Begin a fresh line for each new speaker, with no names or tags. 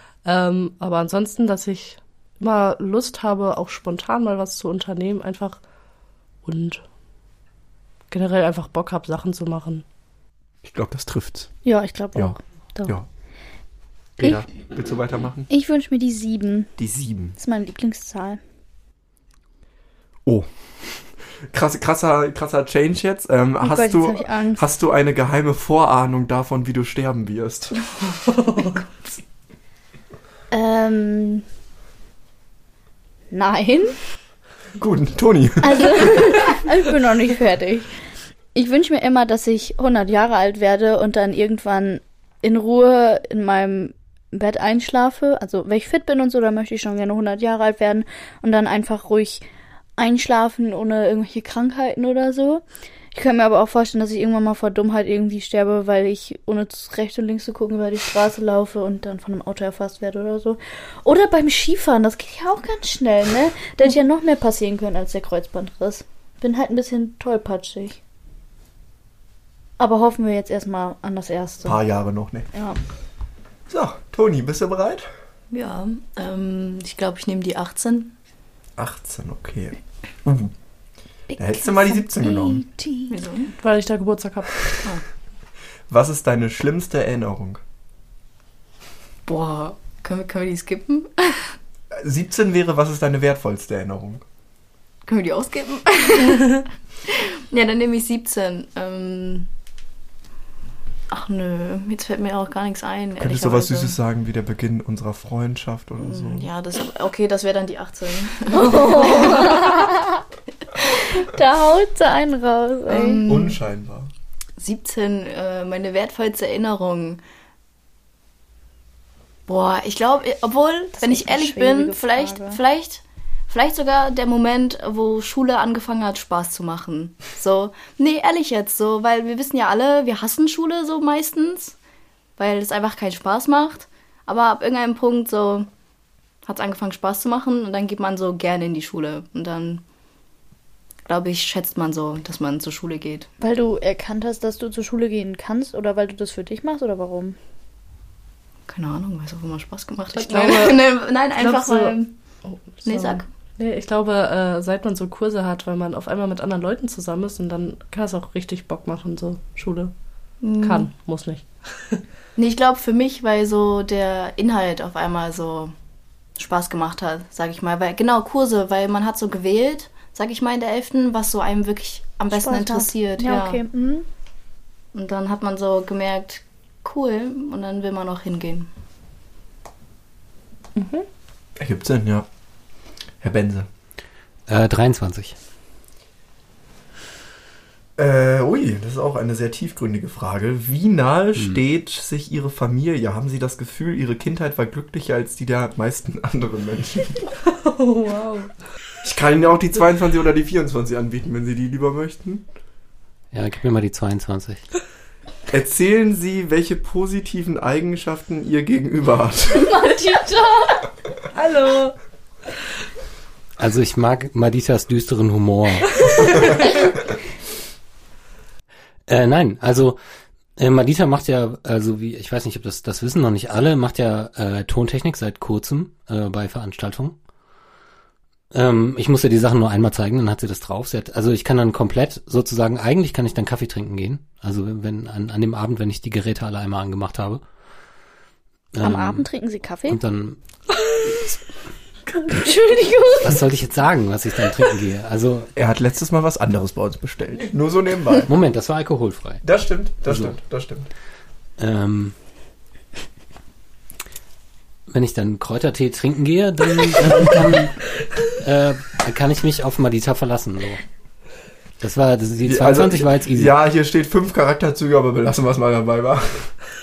Ähm, aber ansonsten, dass ich immer Lust habe, auch spontan mal was zu unternehmen, einfach und generell einfach Bock habe, Sachen zu machen.
Ich glaube, das trifft's.
Ja, ich glaube
Ja.
auch. Doch.
Ja.
Ich-
Peter, willst du weitermachen?
Ich wünsche mir die 7.
Die 7.
Das ist meine Lieblingszahl.
Oh. Krass, krasser, krasser Change jetzt. Ähm,
Oh
hast
Gott, jetzt
du,
hab ich Angst.
hast du eine geheime Vorahnung davon, wie du sterben wirst?
Ähm. Nein.
Gut, Toni.
Also, ich bin noch nicht fertig. Ich wünsche mir immer, dass ich 100 Jahre alt werde und dann irgendwann in Ruhe in meinem Bett einschlafe. Also, wenn ich fit bin und so, dann möchte ich schon gerne 100 Jahre alt werden und dann einfach ruhig einschlafen ohne irgendwelche Krankheiten oder so. Ich kann mir aber auch vorstellen, dass ich irgendwann mal vor Dummheit irgendwie sterbe, weil ich ohne zu- rechts und links zu gucken über die Straße laufe und dann von einem Auto erfasst werde oder so. Oder beim Skifahren, das geht ja auch ganz schnell, ne? Da hätte ja noch mehr passieren können als der Kreuzbandriss. Bin halt ein bisschen tollpatschig. Aber hoffen wir jetzt erstmal an das Erste.
Jahre noch, ne?
Ja.
So, Toni, bist du bereit?
Ja, ähm, ich glaube, ich nehme die 18.
18, okay. Uh, da hättest du mal die 17 genommen.
Wieso?
Weil ich da Geburtstag habe.
Was ist deine schlimmste Erinnerung?
Boah, können wir, können wir die skippen?
Äh, 17 wäre, was ist deine wertvollste Erinnerung?
Können wir die ausgeben? ja, dann nehme ich 17. Ähm, ach nö, jetzt fällt mir auch gar nichts ein.
Könntest du was
ehrlicherweise. Mm,
Süßes sagen, wie der Beginn unserer Freundschaft oder so?
Ja, das, okay, das wäre dann die 18.
Da haut sie einen raus, ey.
Ähm,
Unscheinbar.
17, äh, meine wertvollste Erinnerung. Boah, ich glaube, obwohl,
ist
wenn
echt
ich
eine
ehrlich
schwierige
bin, vielleicht,
Frage.
vielleicht, vielleicht sogar der Moment, wo Schule angefangen hat, Spaß zu machen. So, nee, ehrlich jetzt, so, weil wir wissen ja alle, wir hassen Schule so meistens, weil es einfach keinen Spaß macht. Aber ab irgendeinem Punkt so hat es angefangen Spaß zu machen und dann geht man so gerne in die Schule. Und dann, glaube ich, schätzt man so, dass man zur Schule geht.
Weil du erkannt hast, dass du zur Schule gehen kannst oder weil du das für dich machst oder warum?
Keine Ahnung, weiß auch, wo man Spaß gemacht hat.
Ich glaube-
nein, nein,
glaub
einfach
so-
mal.
Oh,
Nee,
sorry.
sag.
Nee, ich glaube, äh, seit man so Kurse hat, weil man auf einmal mit anderen Leuten zusammen ist und dann kann es auch richtig Bock machen, so Schule. Kann, muss nicht.
Nee, ich glaube für mich, weil so der Inhalt auf einmal so Spaß gemacht hat, sag ich mal. Weil, genau, Kurse, weil man hat so gewählt, sag ich mal, in der 11., was so einem wirklich am besten
Spaß macht.
interessiert.
Ja, okay. Mhm.
Und dann hat man so gemerkt, cool, und dann will man auch hingehen.
Ergibt Sinn, ja. Herr Benze.
Äh, 23.
Äh, ui, das ist auch eine sehr tiefgründige Frage. Wie nahe steht sich Ihre Familie? Haben Sie das Gefühl, Ihre Kindheit war glücklicher als die der meisten anderen Menschen?
Oh, wow.
Ich kann Ihnen auch die 22 oder die 24 anbieten, wenn Sie die lieber möchten.
Ja, gib mir mal die 22.
Erzählen Sie, welche positiven Eigenschaften Ihr Gegenüber hat.
Hallo.
Also ich mag Maditas düsteren Humor. äh, nein, also äh, Madita macht ja, also wie, ich weiß nicht, ob das, das wissen noch nicht alle, macht ja äh, Tontechnik seit kurzem äh, bei Veranstaltungen. Ähm, ich muss ihr die Sachen nur einmal zeigen, dann hat sie das drauf. Sie hat, also ich kann dann komplett sozusagen, eigentlich kann ich dann Kaffee trinken gehen. Also wenn, wenn an, an dem Abend, wenn ich die Geräte alle einmal angemacht habe.
Am
Ähm,
Abend trinken sie Kaffee?
Und dann
Entschuldigung.
Was soll ich jetzt sagen, was ich dann trinken gehe? Also,
Er hat letztes Mal was anderes bei uns bestellt. Nur so nebenbei.
Moment, das war alkoholfrei.
Das stimmt, das
So.
stimmt, das stimmt.
Ähm, wenn ich dann Kräutertee trinken gehe, dann, dann äh, kann ich mich auf Madita verlassen. So. Das war, das, die 22 war jetzt easy.
also, Ja, hier steht fünf Charakterzüge, aber belassen wir es mal dabei, war.